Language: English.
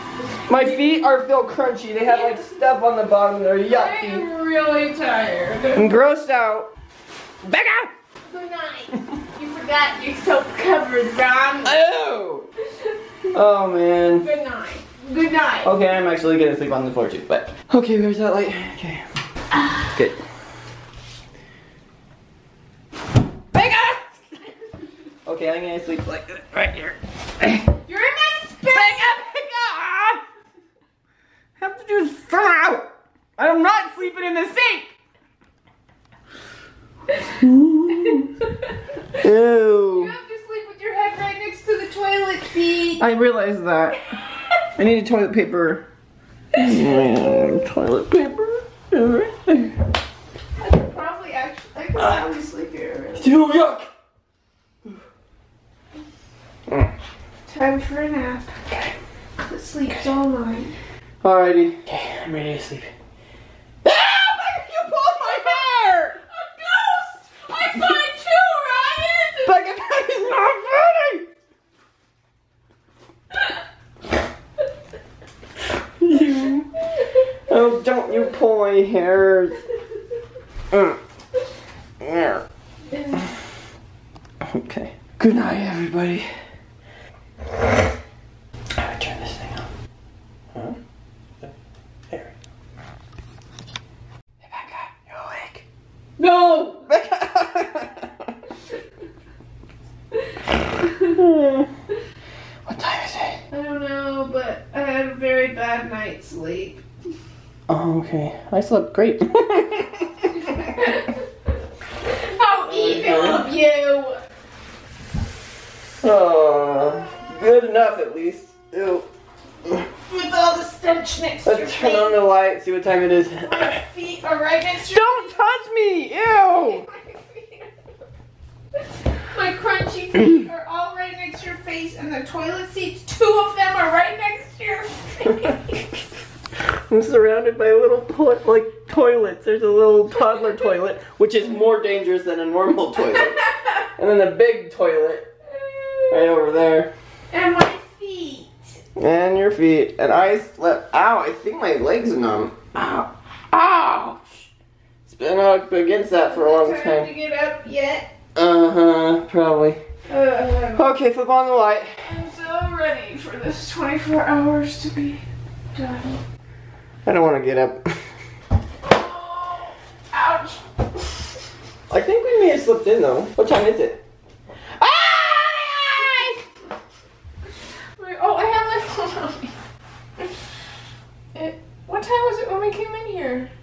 My feet are feel crunchy. They have like stuff on the bottom. They're yucky. I'm really tired. I'm grossed out. Becca! Good night. You forgot your soap covered, Ron. Ew! Oh man. Good night. Good night. Okay, I'm actually gonna sleep on the floor too, but. Okay, where's that light? Okay. Good. Becca! Okay, I'm gonna sleep like right here. You're in my spirit. Becca! Becca! I have to do this out. I'm not sleeping in the sink. You have to sleep with your head right next to the toilet seat. I realized that. I need a toilet paper. toilet paper. I could probably actually, I could probably sleep here. Ew, yuck. Time for a nap. That sleeps all night. Alrighty. Okay, I'm ready to sleep. Ah, you pulled my hair! A ghost! I saw it too, Ryan! Becca, that is not funny! You- oh, don't you pull my hair. Mm. Yeah. Okay. Good night, everybody. I turn this thing on. Huh? There. Hey, Becca, you awake? No! what time is it? I don't know, but I had a very bad night's sleep. Oh, okay. I slept great. How evil of you! oh, good enough at least. Ew. With all the stench next to your Let's turn on the light, see what time it is. My feet are right next to your Don't touch me! Ew! My crunchy feet are all right next to your face, and the toilet seats, two of them are right next to your face. I'm surrounded by little to- like toilets. There's a little toddler toilet, which is more dangerous than a normal toilet. And then a big toilet right over there. and my feet. And your feet. And I slept. Ow, I think my legs are numb. Ow. Ouch. It's been up against that for a long Time to get up yet? Uh huh, probably. Uh, Okay, flip on the light. I'm so ready for this 24 hours to be done. I don't want to get up. Oh, ouch. I think we may have slipped in though. What time is it? Wait, oh, I have my phone on me. It, what time was it when we came in here?